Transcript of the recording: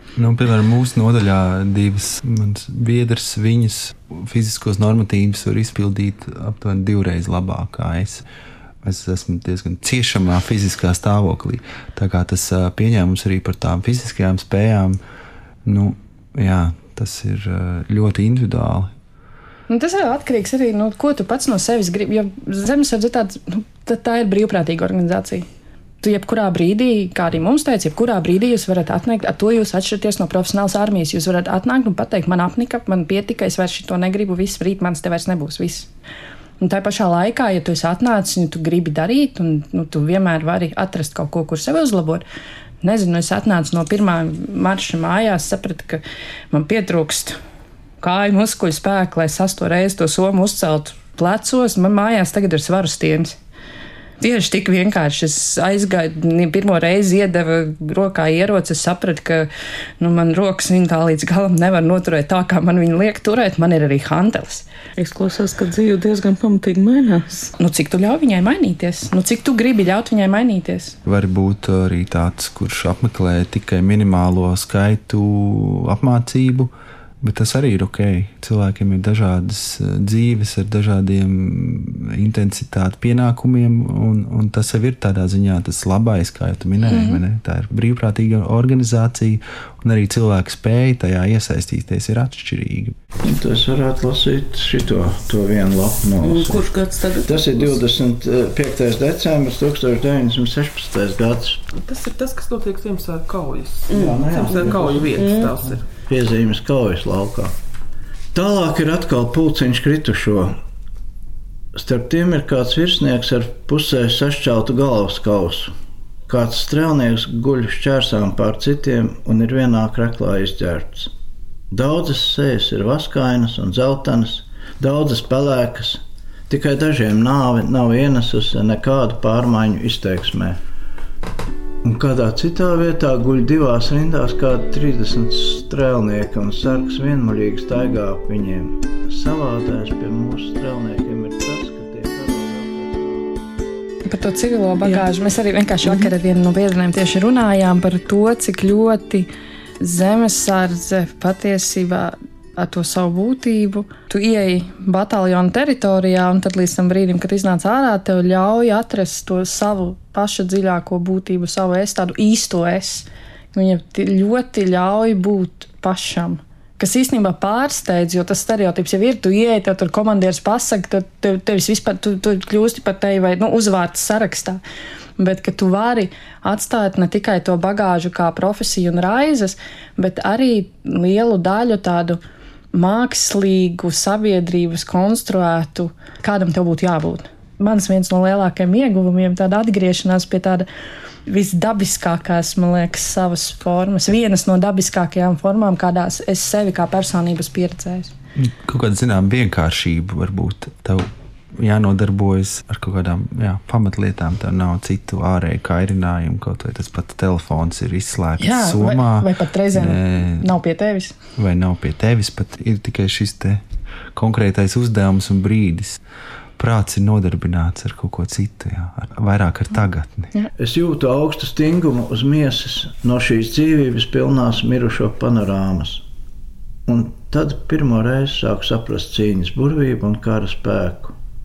Nu, piemēram, mūsu nodaļā divas biedras, viņas fiziskos normatīvus var izpildīt aptuveni divreiz labāk kā es. Es esmu diezgan ciešamā fiziskā stāvoklī. Tā kā tas pieņēmums arī par tām fiziskajām spējām, nu, jā, tas ir ļoti individuāli. Nu, tas ir atkarīgs arī no nu, ko tu pats no sevis gribi. Jo zemesardze tāds, nu, tā ir brīvprātīga organizācija. Tu jebkurā brīdī, kā arī mums teica, jebkurā brīdī jūs varat atnākt, ar to jūs atšķirties no profesionālas armijas. Jūs varat atnākt un pateikt, man apnika, man pietika, es vairs to negribu, viss rīt manis te vairs nebūs. Viss. Un tā pašā laikā, ja tu esi atnācis un tu gribi darīt, un nu, tu vienmēr vari atrast kaut ko, kur sevi uzlabot. Nezinu, es atnācu no pirmā marša mājās, sapratu, ka man pietrūkst kāju muskuļu spēku, lai sasto reizi to somu uzceltu plecos. Man mājās tagad ir svaru stieņas. Tieši tik vienkārši. Es aizgāju, pirmo reizi iedeva rokā ieroci. Es sapratu, ka nu, man rokas viņa tā līdz galam nevar noturēt tā, kā man viņa liek turēt. Man ir arī hantelis. Izklausās, ka dzīve diezgan pamatīgi mainās. Nu, cik tu ļauj viņai mainīties? Nu, cik tu gribi ļaut viņai mainīties? Var būt arī tāds, kurš apmeklē tikai minimālo skaitu apmācību Bet tas arī ir ok. Cilvēkiem ir dažādas eh, dzīves ar dažādiem intensitātes pienākumiem, un, un tas jau ir tādā ziņā tas labais, kā jau minēji. Mm -hmm. Tā ir brīvprātīga organizācija, un arī cilvēku spēja tajā iesaistīties ir atšķirīga. Tas varētu lasīt šito vienu lapu no Kurš gads tagad? Tas ir 25. decembris 1916. gads. Tas ir tas, kas notiek Ziemassvētku kaujas. Mm. Jā, nu jā. Ziemassvētku kauju vietas mm. tās ir piezīmes kaujas laukā. Tālāk ir atkal pulciņš kritušo. Starp tiem ir kāds virsnieks ar pusē sašķeltu galvas kausu. Kāds strēlnieks guļ šķērsām pār citiem un ir vienā kreklā izģērbts. Daudzas sejas ir vaskainas un zeltainas, daudzas pelēkas, tikai dažiem nāve nav ienesusi nekādu pārmaiņu izteiksmē. Un kādā citā vietā guļ divās rindās kādi 30 strēlnieki, un sargs vienmuļīgi staigā ap viņiem. Savādais pie mūsu strēlniekiem ir tas, ka tie karo Par to civilo bagāžu Jā. mēs arī vienkārši vakar ar vienu no biedriem tieši runājām par to, cik ļoti zemesardze patiesībā ar to savu būtību. Tu ieeji bataljona teritorijā, un tad līdz tam brīdim, kad iznāc ārā, tev ļauj atrast to savu pašu dziļāko būtību, savu es, tādu īsto es. Viņam ļoti ļauj būt pašam. Kas īstenībā pārsteidz, jo tas stereotips jau ir. Tu ieej, tev tur komandieris pasaka, tad tev, tevis vispār tu, tu kļūsti par tevi vai nu, uzvārds sarakstā. Bet ka tu vari atstāt ne tikai to bagāžu kā profesiju un raizes, bet arī lielu daļu tādu mākslīgu, sabiedrības konstruētu, kādam tev būtu jābūt. Mans viens no lielākajiem ieguvumiem, tāda atgriešanās pie tāda visdabiskākās, man liekas, savas formas, vienas no dabiskākajām formām, kādās es sevi kā personības pieredzēju. Kaut kāda zināmā vienkāršība varbūt tev jānodarbojas ar kaut kādām jā, pamatlietām. Tev nav citu ārēju kairinājumu, kaut vai tas pat telefons ir izslēgts jā, somā. Vai, vai pat reizēm nav pie tevis. Vai nav pie tevis, pat ir tikai šis konkrētais uzdevums un brīdis. Prāts ir nodarbināts ar kaut ko citu, jā, ar, vairāk ar tagadni. Jā. Es jūtu augstu stingumu uz miesas no šīs dzīvības pilnās mirušo panorāmas. Un tad pirmo reizi sāku saprast cīņas burvību un kara spēku.